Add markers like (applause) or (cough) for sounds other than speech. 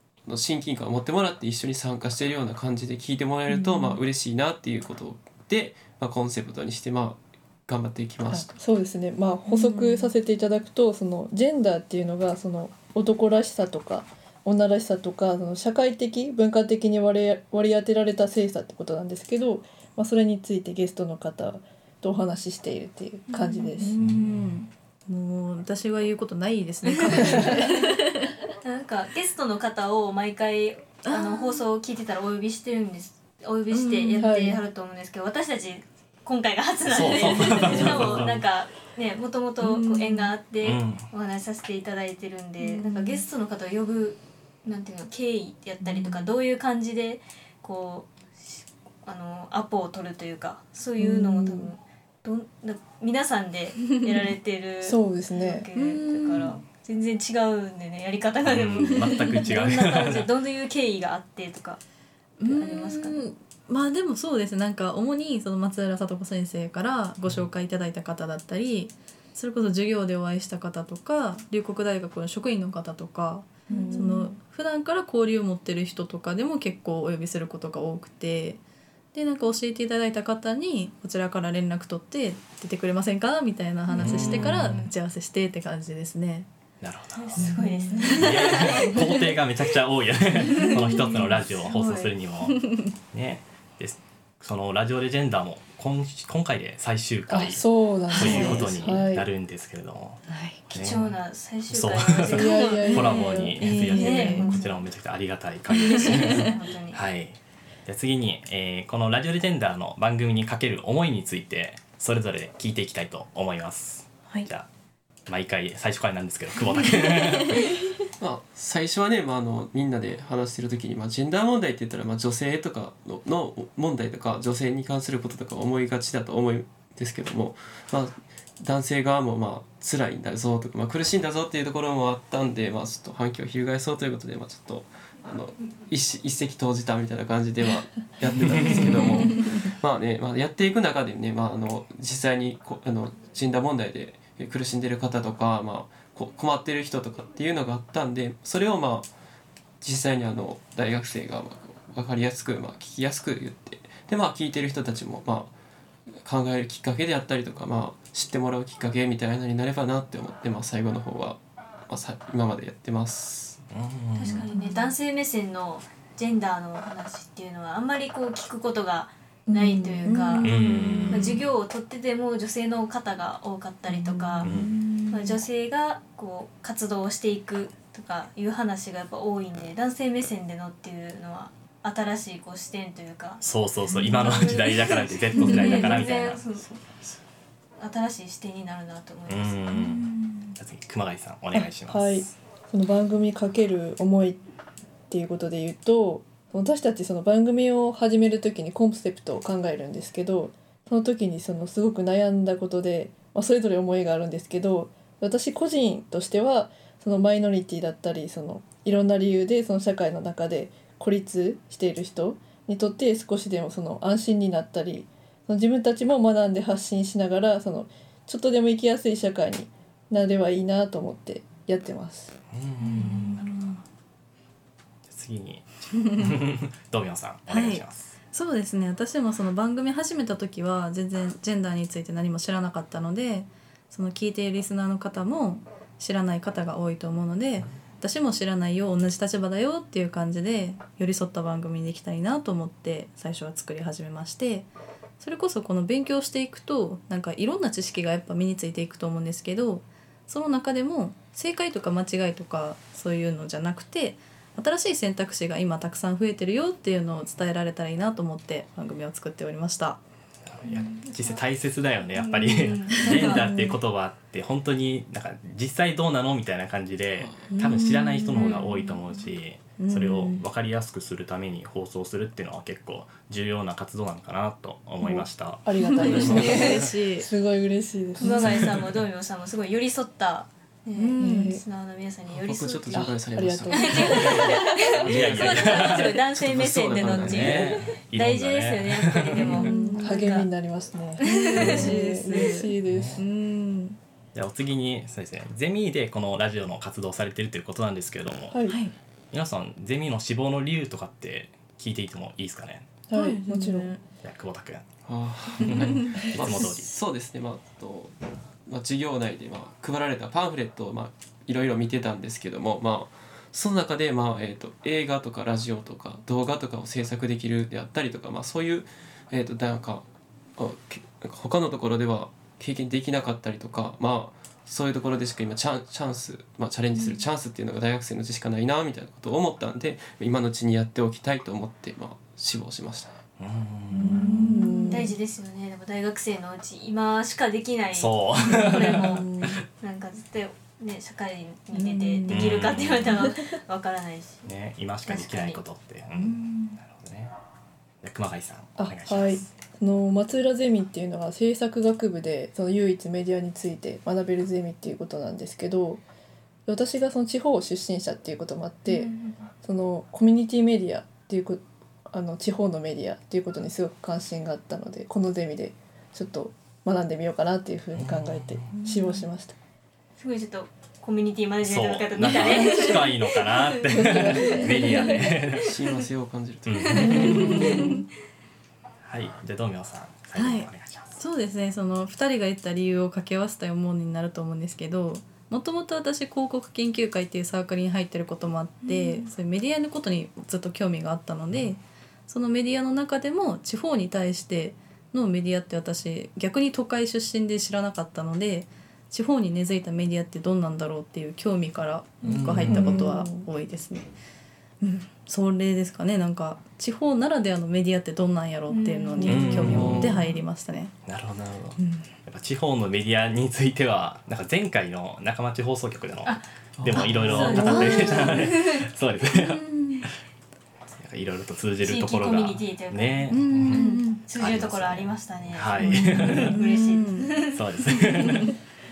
の親近感を持ってもらって一緒に参加しているような感じで聞いてもらえると、まあ嬉しいなっていうことで、まあ、コンセプトにしてまあ頑張っていきました。そうですねまあ補足させていただくとそのジェンダーっていうのがその男らしさとか女らしさとかその社会的文化的に割り割り当てられた性差ってことなんですけど、まあ、それについてゲストの方とお話ししているっていう感じです。うんもう私が言うことないですね。(laughs) なんかゲストの方を毎回あの放送を聞いてたらお呼びしてるんですお呼びしてやってはると思うんですけど、私たち今回が初なんで。(laughs) しかもなんかねもともとこう縁があってうん。お話しさせていただいてるんで、うん。なんかゲストの方を呼ぶなんていうの経緯やったりとか、どういう感じでこうしあのアポを取るというかそういうのも多分、どんな皆さんでやられてるそうですわねけだから全然違うんでねやり方がでも。うん。全く違どんな感じ。どういう経緯があってとかありますか？ねうんまあでもそうですなんか主にその松浦聡子先生からご紹介いただいた方だったりそれこそ授業でお会いした方とか龍谷大学の職員の方とかその普段から交流を持ってる人とかでも結構お呼びすることが多くてでなんか教えていただいた方にこちらから連絡取って出てくれませんか？みたいな話してから打ち合わせしてって感じですね。なるほど。すごいですね。(laughs) 工程がめちゃくちゃ多いよねこの一つのラジオを放送するにも。ねです。そのラジオレジェンダーも今今回で最終あ回とそうなんです。いうことにはい。なるんですけれども、はい。貴重な最終そう。回コラボに費やしてええ。こちらもめちゃくちゃありがたい限りですね。はい。じゃあ次に、えーこのラジオレジェンダーの番組にかける思いについてそれぞれ聞いていきたいと思います。はい。じゃあ毎回最初からなんですけど久保田君。(laughs) まあ、最初はね、まあ、あのみんなで話してる時に、まあ、ジェンダー問題って言ったら、まあ、女性とかのの問題とか女性に関することとか思いがちだと思うんですけども、まあ、男性側もまあ辛いんだぞとか、まあ、苦しいんだぞっていうところもあったんで、まあ、ちょっと反響を翻そうということで、まあ、ちょっとあの一石一石投じたみたいな感じではやってたんですけども (laughs) まあね、まあ、やっていく中でね、まあ、あの実際にこあのジェンダー問題で苦しんでる方とか、まあ、こ困ってる人とかっていうのがあったんでそれをまあ実際にあの大学生がまあ分かりやすく、まあ、聞きやすく言ってでまあ聞いてる人たちもまあ考えるきっかけであったりとか、まあ、知ってもらうきっかけみたいなのになればなって思って、まあ、最後の方は、まあ、さ今までやってます。確かにね男性目線のジェンダーの話っていうのはあんまりこう聞くことがないというか、まあ授業を取ってても女性の方が多かったりとか、うんまあ、女性がこう活動をしていくとかいう話がやっぱ多いんで男性目線でのっていうのは新しいこう視点というかそうそうそう今の時代だからって Z 世代だからみたいな。ね全然そう新しい視点になるなと思いうます。ん。じゃあ次熊谷さんお願いします。はいその番組かける思いっていうことで言うと私たちその番組を始める時にコンセプトを考えるんですけどその時にそのすごく悩んだことで、まあ、それぞれ思いがあるんですけど私個人としてはそのマイノリティだったりそのいろんな理由でその社会の中で孤立している人にとって少しでもその安心になったりその自分たちも学んで発信しながらそのちょっとでも生きやすい社会になればいいなと思ってやってます。うん次に。(laughs) ドミョンさんお願いします。そうですね。私もその番組始めた時は全然ジェンダーについて何も知らなかったのでその聞いているリスナーの方も知らない方が多いと思うので私も知らないよ同じ立場だよっていう感じで寄り添った番組にできたらいいなと思って最初は作り始めましてそれこそこの勉強していくとなんかいろんな知識がやっぱ身についていくと思うんですけどその中でも正解とか間違いとかそういうのじゃなくて新しい選択肢が今たくさん増えてるよっていうのを伝えられたらいいなと思って番組を作っておりました。いや実際大切だよねやっぱり、うん。(laughs) ジェンダーっていう言葉って本当になんか実際どうなのみたいな感じで多分知らない人の方が多いと思うしうん。それを分かりやすくするために放送するっていうのは結構重要な活動なのかなと思いました。ありがたいですね。嬉しい。(laughs) すごい嬉しいです。熊谷さんも道明さんもすごい寄り添った、ねん。リスナーの皆さんに寄り添って僕ちょっと紹介されました。あありがとう。いやいやいや。(laughs) すごい男性目線での大事ですよねやっぱりでも、うん励みになりますね。嬉しいです。嬉しいです。うん。じゃあお次にそうですね。ゼミでこのラジオの活動をされてるということなんですけれども、皆さんゼミの志望の理由とかって聞いていてもいいですかね？はいもちろん。久保田君あー。いつも通り。そうですね。まあと、まあ、授業内で、まあ、配られたパンフレットを、まあ、いろいろ見てたんですけどもまあその中で、まあえー、と映画とかラジオとか動画とかを制作できるであったりとか、まあ、そういう、えー、となんかあけなんか他のところでは経験できなかったりとかまあそういうところでしか今チャンチャンス、まあ、チャレンジするチャンスっていうのが大学生のうちしかないなみたいなことを思ったんで今のうちにやっておきたいと思って、まあ、志望しました。ね。うーん。うん大事ですよね。でも大学生のうち今しかできない。そう。これもなんか絶対ね社会に出てできるかって言われたらわからないし。(laughs) ね今しかできないことって、う、うん。んなるほどね。じゃあ熊谷さんあお願いします、はい。あの松浦ゼミっていうのが制作学部でその唯一メディアについて学べるゼミっていうことなんですけど私がその地方出身者っていうこともあって、うんそのコミュニティメディアっていうこあの地方のメディアっていうことにすごく関心があったのでこのゼミでちょっと学んでみようかなっていうふうに考えて志望しました。すごいちょっとコミュニティマネジメそうントの方なんか見たね近いのかなって。メディアで、親和性を感じると。ういうかん。(laughs) はい。じゃあ道明さん最後にお願いします、そうですねその2人が言った理由を掛け合わせたものになると思うんですけどもともと私広告研究会っていうサークルに入ってることもあって、そういうメディアのことにずっと興味があったので、そのメディアの中でも地方に対してのメディアって私逆に都会出身で知らなかったので地方に根付いたメディアってどんなんだろうっていう興味から僕は入ったことは多いですね。うん、それですかね。なんか地方ならではのメディアってどんなんやろうっていうのに興味を持って入りましたね。なるほどなるほど。うん。やっぱ地方のメディアについてはなんか前回の中町放送局でのでもいろいろ語ってそうですね (laughs) いろいろと通じるところが。地域コミュニティというか。ね、うんうん通じるところありましたね。はい。嬉しい。そうです。ね